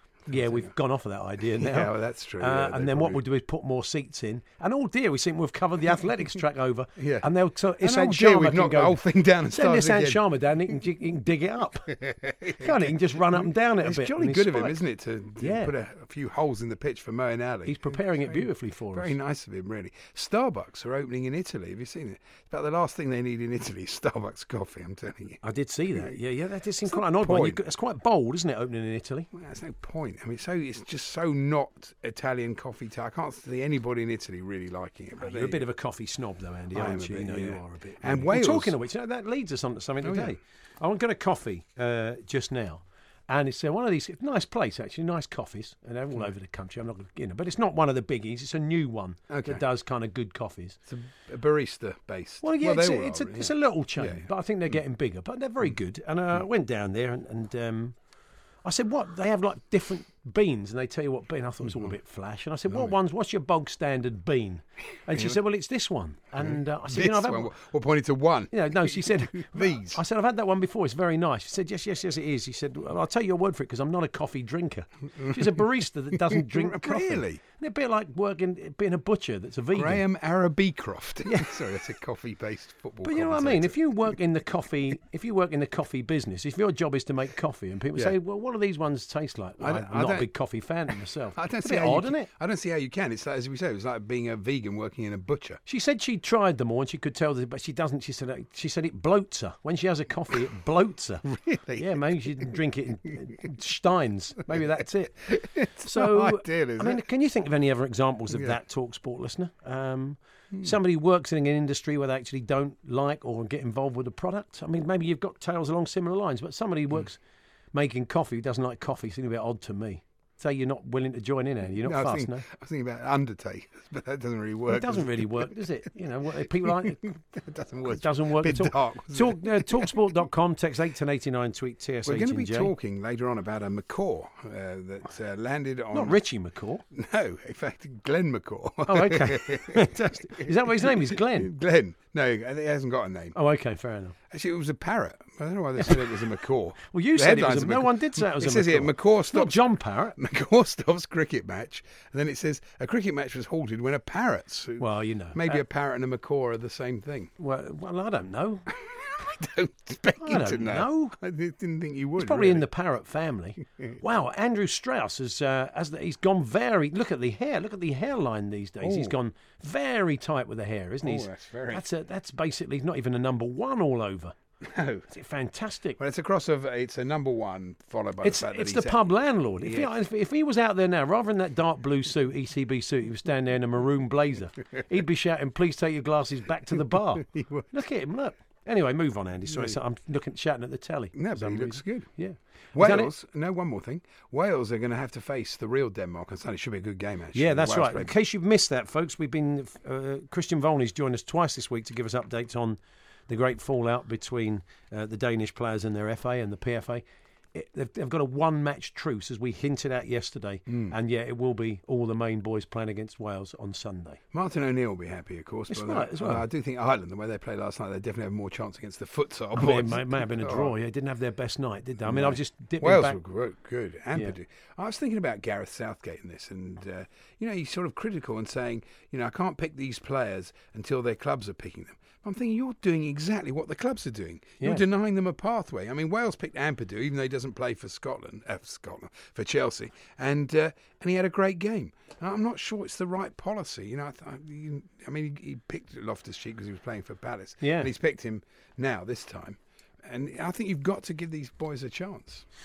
yeah, we've gone off of that idea now. Yeah, well, that's true, Uh, yeah, and they then what probably- we'll do is put more seats in. And oh dear, we seem we've covered the athletics track over. Yeah. And they'll t- And Ishan oh dear, Sharma we've can knocked go, the whole thing down and Send started Ishan again. Sharma down, he can, he can dig it up. Can't he? He can just run up and down it It's a bit. jolly on his good of him, spike. isn't it, to, to Yeah. put a, a few holes in the pitch for Moen Ali? He's preparing it Very- beautifully for Very us. nice of him, really. Starbucks are opening in Italy. Have you seen it? It's about the last thing they need in Italy is Starbucks coffee, I'm telling you. I did see that. Yeah, yeah, that is seem It's not quite an odd one. point. It's quite bold, isn't it, opening in Italy? Well, that's no point. I mean, so it's just so not Italian coffee. tea. I can't see anybody in Italy really liking it. But Ah, You're a bit of a coffee snob, though, Andy, I am aren't a you? bit, you know you yeah. are a bit. And Well, Wales- Talking of which, you know, that leads us on to something Oh, yeah. today. I got a coffee uh, just now, and it's uh, one of these it's a nice place actually, nice coffees, and they're all Hmm. over the country. I'm not going to, you know, but it's not one of the biggies. It's a new one Okay. that does kind of good coffees. a barista based. Well, yeah, they it's, all a, are, it's, a, really, it's a yeah. little chain, Yeah, Mm. yeah. but I think they're getting bigger. But they're very good. And uh, I went down there and, and um, I said, "What they have like different beans?" And they tell you what bean. I thought it was all a Mm-hmm. bit flash. And I said, "What ones? What's your bog standard bean?" And she said, "Well, it's this one." And uh, I said, Mm-hmm. This "You know, I've had, one, we're pointing to one. you know, no." She said, These. I said, "I've had that one before. It's very nice." She said, "Yes, yes, yes, it is." She said, well, "I'll take your word for it because I'm not a coffee drinker. She's a barista that doesn't drink coffee. Really? And a bit like working, being a butcher that's a vegan. Graham Arabicroft. Yeah. Sorry, it's a coffee-based football. But you know what I mean. If you work in the coffee, if you work in the coffee business, if your job is to make coffee, and people Yeah. say, "Well, what do these ones taste like?" Well, I, I'm I not not don't- a big coffee fan myself. I don't It's a see bit how odd, you isn't can, it? I don't see how you can. It's like, as we said, it's like being a vegan working in a butcher. She said she tried them all and she could tell, that, but she doesn't. She said it- she said it bloats her when she has a coffee. It bloats her. Really? Yeah, maybe she didn't drink it in- in steins. Maybe that's it. so, not ideal, is I mean, it? can you think of any other examples of that talk sport listener? Um, Hmm. Somebody who works in an industry where they actually don't like or get involved with a product. I mean, maybe you've got tales along similar lines, but somebody who Hmm. works making coffee who doesn't like coffee seems a bit odd to me. Say you're not willing to join in, and you're not I, was fast, thinking, no. I was thinking about undertakers, but that doesn't really work. It doesn't does really work, does it? You know, what, people like It doesn't work. it doesn't work Bit at all. dark. wasn't Talk, it? uh, talksport.com, text 81089, tweet TSH. We're going to be J. talking later on about a macaw uh, that uh, landed on. Not Richie McCaw. No, in fact, Glenn macaw. Oh, okay. Fantastic. Is that what his name is? Glenn? Glenn. No, he hasn't got a name. Oh, okay, fair enough. Actually, it was a parrot. I don't know why they said it was a macaw. Well, you The said it headline's was a, No macaw. one did say it was it a says macaw. here, macaw Not stops John Parrott. Macaw stops cricket match, and then it says a cricket match was halted when a parrot. suit- Well, you know. maybe Uh, a parrot and a macaw are the same thing. Well, well, I don't know. Don't expect I you to don't know. know. I di- didn't think you would. It's probably in really. the Parrott family. Wow, Andrew Strauss has, uh, has the, he's gone very. Look at the hair. Look at the hairline these days. He's gone very tight with the hair, isn't he? Oh, He's- that's very- That's, a, that's basically not even a number one all over. No. It's fantastic. Well, it's a cross of it's a number one followed by It's the fact it's that the he's pub landlord. If, Yes. he, if, if he was out there now, rather than that dark blue suit, ECB suit, he was standing there in a maroon blazer. he'd be shouting, "Please take your glasses back to the bar." look at him. Look. Anyway, move on, Andy. Sorry, so I'm looking shouting at the telly. No, for but some he looks reason. good. Yeah. Is that it? Wales. No, one more thing. Wales are going to have to face the real Denmark on Sunday. It should be a good game actually. Yeah, that's Wales right. play- In case you've missed that, folks, we've been uh, Christian Volney's joined us twice this week to give us updates on the great fallout between uh, the Danish players and their FA and the PFA. It, they've, they've got a one-match truce, as we hinted at yesterday, Hmm. and yeah, it will be all the main boys playing against Wales on Sunday. Martin O'Neill will be happy, of course. It's but right uh, as well. I do think Ireland, the way they played last night, they definitely have more chance against the futsal. I mean, it boys. may, may have been a draw. Yeah, didn't have their best night, did they? I mean, I was just dipping Oh. Wales back. were gro- good and Yeah. Purdue. I was thinking about Gareth Southgate in this, and uh, you know he's sort of critical and saying, you know, I can't pick these players until their clubs are picking them. I'm thinking you're doing exactly what the clubs are doing. You're Yeah. denying them a pathway. I mean, Wales picked Ampadu, even though he doesn't play for Scotland, uh, for Scotland for Chelsea, and uh, and he had a great game. And I'm not sure it's the right policy. You know, I, th- I, you- I mean, he, he picked Loftus Cheek because he was playing for Palace, Yeah. and he's picked him now this time. And I think you've got to give these boys a chance.